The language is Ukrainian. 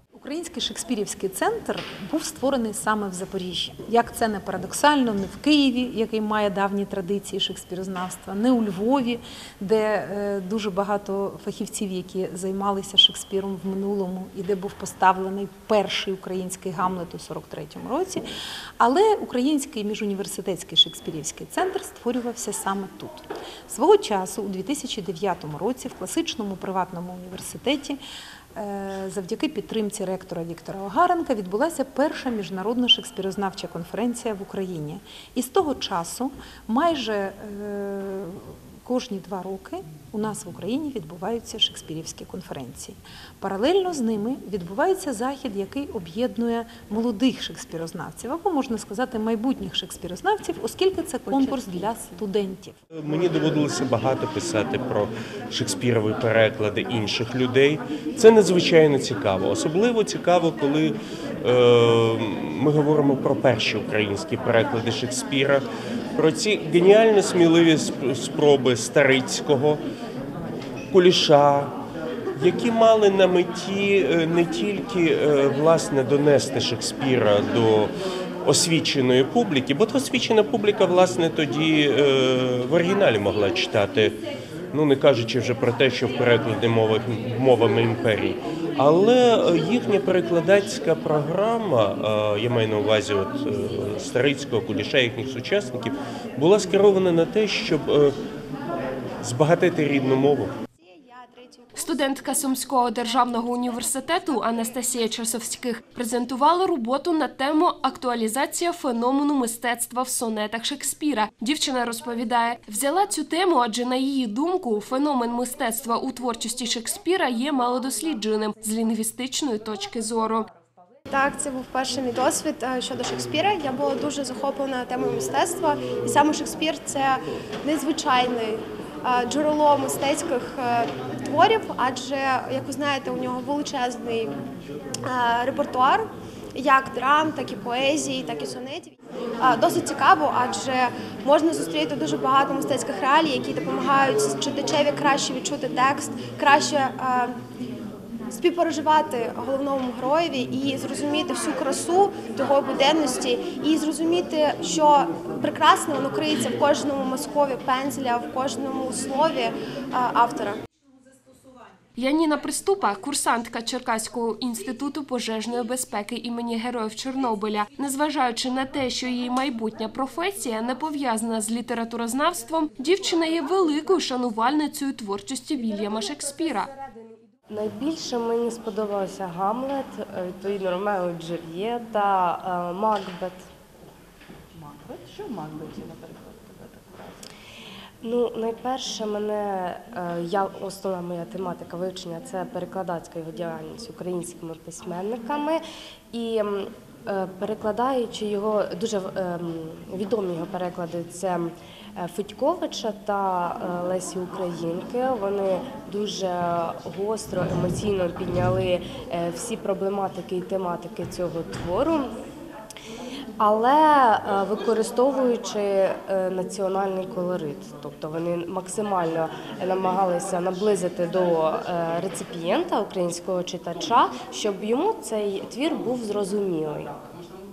Український шекспірівський центр був створений саме в Запоріжжі. Як це не парадоксально, не в Києві, який має давні традиції шекспірознавства, не у Львові, де е, дуже багато фахівців, які займалися Шекспіром в минулому, і де був поставлений перший український Гамлет у 43-му році. Але український міжуніверситетський шекспірівський центр створювався саме тут. Свого часу, у 2009 році, в класичному приватному університеті. Е, Завдяки підтримці ректора Віктора Огаренка відбулася перша міжнародна шекспірознавча конференція в Україні. І з того часу майже е, кожні два роки у нас в Україні відбуваються шекспірівські конференції. Паралельно з ними відбувається захід, який об'єднує молодих шекспірознавців, або можна сказати, майбутніх шекспірознавців, оскільки це конкурс для студентів. Мені доводилося багато писати про Шекспірові переклади інших людей. Це надзвичайно цікаво. Особливо цікаво, коли е, ми говоримо про перші українські переклади Шекспіра, про ці геніально сміливі спроби Старицького, Куліша, які мали на меті е, не тільки е, власне донести Шекспіра до освіченої публіки, бо освічена публіка, власне, тоді е, в оригіналі могла читати, ну не кажучи вже про те, що в перекладі мовами імперії. Але їхня перекладацька програма, е, я маю на увазі от, е, Старицького, Куліша, їхніх сучасників, була скерована на те, щоб е, збагатити рідну мову. Студентка Сумського державного університету Анастасія Часовських презентувала роботу на тему актуалізація феномену мистецтва в сонетах Шекспіра. Дівчина розповідає, взяла цю тему, адже на її думку, феномен мистецтва у творчості Шекспіра є малодослідженим з лінгвістичної точки зору. Так, це був перший мій досвід е, щодо Шекспіра. Я була дуже захоплена темою мистецтва, і саме Шекспір це незвичайне е, джерело мистецьких е, творів, адже, як ви знаєте, у нього величезний е, репертуар. Як драм, так і поезії, так і сонетів. Е, Досить цікаво, адже можна зустріти дуже багато мистецьких реалій, які допомагають читачеві краще відчути текст, краще е, співпереживати головному героєві і зрозуміти всю красу його буденності, і зрозуміти, що прекрасне воно криється в кожному мазкові пензля, в кожному слові е, автора. Яніна Приступа, курсантка Черкаського інституту пожежної безпеки імені Героїв Чорнобиля, незважаючи на те, що її майбутня професія не пов'язана з літературознавством, дівчина є великою шанувальницею творчості Вільяма Шекспіра. Найбільше мені сподобався Гамлет, е, відповідно Ромео і Джульєта, е, Макбет. Макбет? Що в Макбеті, наприклад, тебе так вразило? Ну, найперше, мене е, я основна моя тематика вивчення це перекладацька його діяльність українськими письменниками. І перекладаючи його, дуже ем, відомі його переклади це е, Федьковича та е, Лесі Українки. Вони дуже гостро, емоційно підняли е, всі проблематики і тематики цього твору. Але е, використовуючи е, національний колорит, тобто вони максимально намагалися наблизити до е, реципієнта українського читача, щоб йому цей твір був зрозумілий.